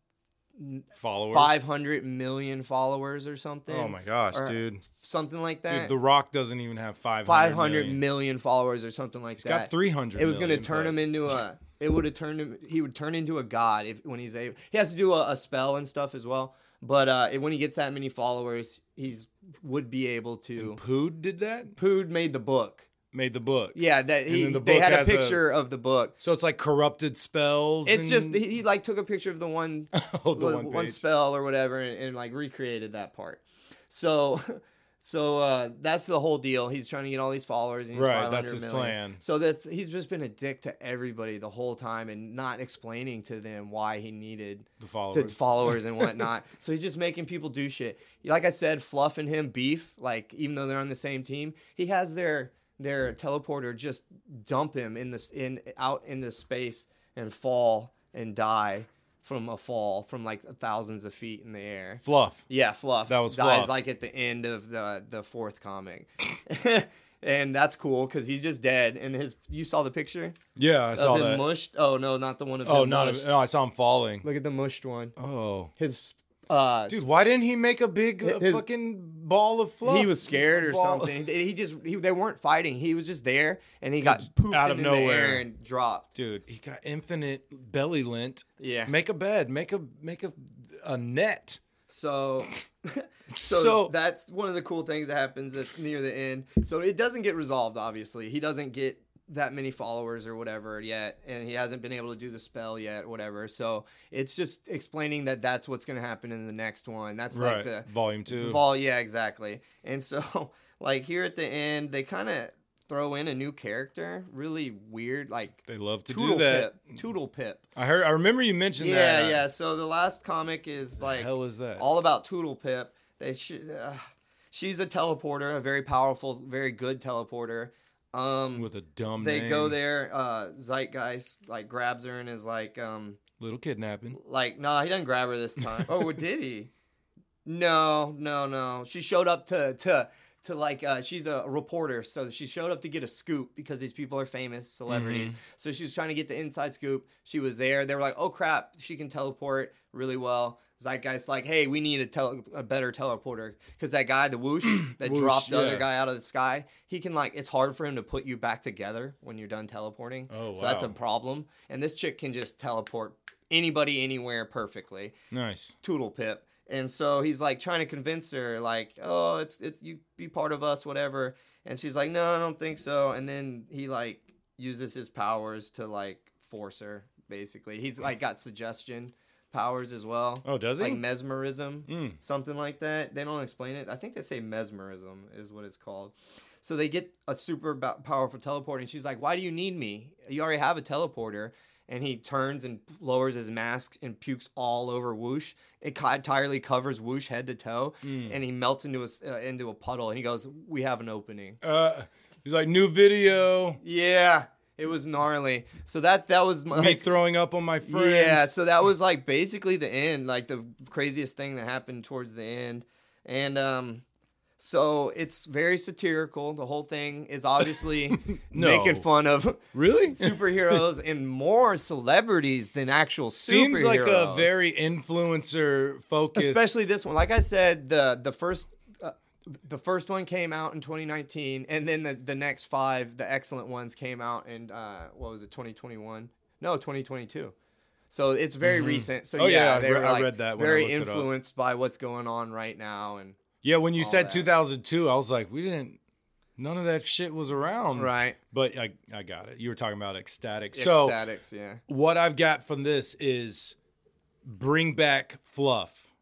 Followers. 500 million followers or something. Oh my gosh, or dude. Something like that. Dude, The Rock doesn't even have 500 500 million. million. followers or something like He's that. got 300 It was going to million, turn but- him into a. It would have turned him. He would turn into a god if when he's able. He has to do a, a spell and stuff as well. But uh, it- when he gets that many followers, he's would be able to. Pood did that? Pood made the book. Made the book. Yeah, that And he. then the they book had a has a- picture of the book. So it's like corrupted spells. It's just and- he, he like took a picture of the one oh, the one- one, one page. spell or whatever and, and like recreated that part. So so uh that's the whole deal. He's trying to get all these followers and he's Right, that's 500 his million. plan. So that's he's just been a dick to everybody the whole time and not explaining to them why he needed The to followers. followers and whatnot. so he's just making people do shit. Like I said, Fluff and him beef. Like even though they're on the same team, he has their their teleporter just dump him in this in out into space and fall and die from a fall from like thousands of feet in the air. Fluff. Yeah, Fluff. That was dies Fluff. like at the end of the the fourth comic. And that's cool because he's just dead. And his, you saw the picture Yeah, I saw of him that. mushed. Oh no, not the one of oh, him no, mushed. no, I saw him falling. Look at the mushed one. Oh. His uh, Dude, why didn't he make a big uh, His- fucking ball of fluff? He was scared or Ball- something. He he just he, they weren't fighting. He was just there, and he got poofed out out of of nowhere nowhere. and dropped. Dude, he got infinite belly lint. Yeah. Make a bed. Make a make a a net. So, so, So- that's one of the cool things that happens at, near the end. So it doesn't get resolved. Obviously, he doesn't get that many followers or whatever yet, and he hasn't been able to do the spell yet, whatever. So it's just explaining that that's what's going to happen in the next one. That's like Right. the Volume two. Vol, yeah, exactly. And so, like here at the end, they kind of throw in a new character, really weird, like they love to Toodle do that. Pip. Toodle Pip. I heard. I remember you mentioned Yeah, that. uh, yeah. So the last comic is like hell is that? all about Toodle Pip. They sh- uh, she's a teleporter, a very powerful, very good teleporter. Um, With a dumb. they name. go there. Uh, Zeitgeist like grabs her and is like, um, Little kidnapping. like, nah, he didn't grab her this time. oh, well, did he? No, no, no. She showed up to to to like uh, she's a reporter, so she showed up to get a scoop because these people are famous celebrities. Mm-hmm. So she was trying to get the inside scoop. She was there. They were like, "Oh crap, she can teleport really well." Zeitgeist like, "Hey, we need a tele- a better teleporter because that guy, the whoosh that Whoosh, dropped the yeah. other guy out of the sky, he can like it's hard for him to put you back together when you're done teleporting. Oh, so that's a wow. problem. And this chick can just teleport anybody anywhere perfectly. Nice. Toodle Pip. And so he's like trying to convince her, like, oh, it's it's you be part of us, whatever. And she's like, no, I don't think so. And then he like uses his powers to like force her. Basically, he's like got suggestion powers as well. Oh, does he? Like mesmerism, Mm. something like that. They don't explain it. I think they say mesmerism is what it's called. So they get a super bo- powerful teleporter, and she's like, "Why do you need me? You already have a teleporter." and he turns and lowers his mask and pukes all over Whoosh. It co- entirely covers Whoosh head to toe, and he melts into a s- uh, into a puddle. And he goes, "We have an opening." Uh, he's like, new video. Yeah, it was gnarly. So that that was my. Me throwing up on my friends. Yeah, so that was like basically the end, like the craziest thing that happened towards the end. And um so it's very satirical. The whole thing is obviously No. making fun of Really? superheroes and more celebrities than actual Seems like a superheroes. very influencer focused. especially this one. Like I said, the the first uh, the first one came out in 2019, and then the, the next five, the excellent ones, came out in uh, what was it, 2021? No, 2022. So it's very recent. So Oh, yeah, yeah, I they re- were I like read that when I very looked it up. influenced by what's going on right now, and Yeah, when you all said that. 2002, I was like, we didn't. None of that shit was around. right But I, I got it. You were talking about ecstatic. So ecstatics. Yeah, what I've got from this is bring back fluff.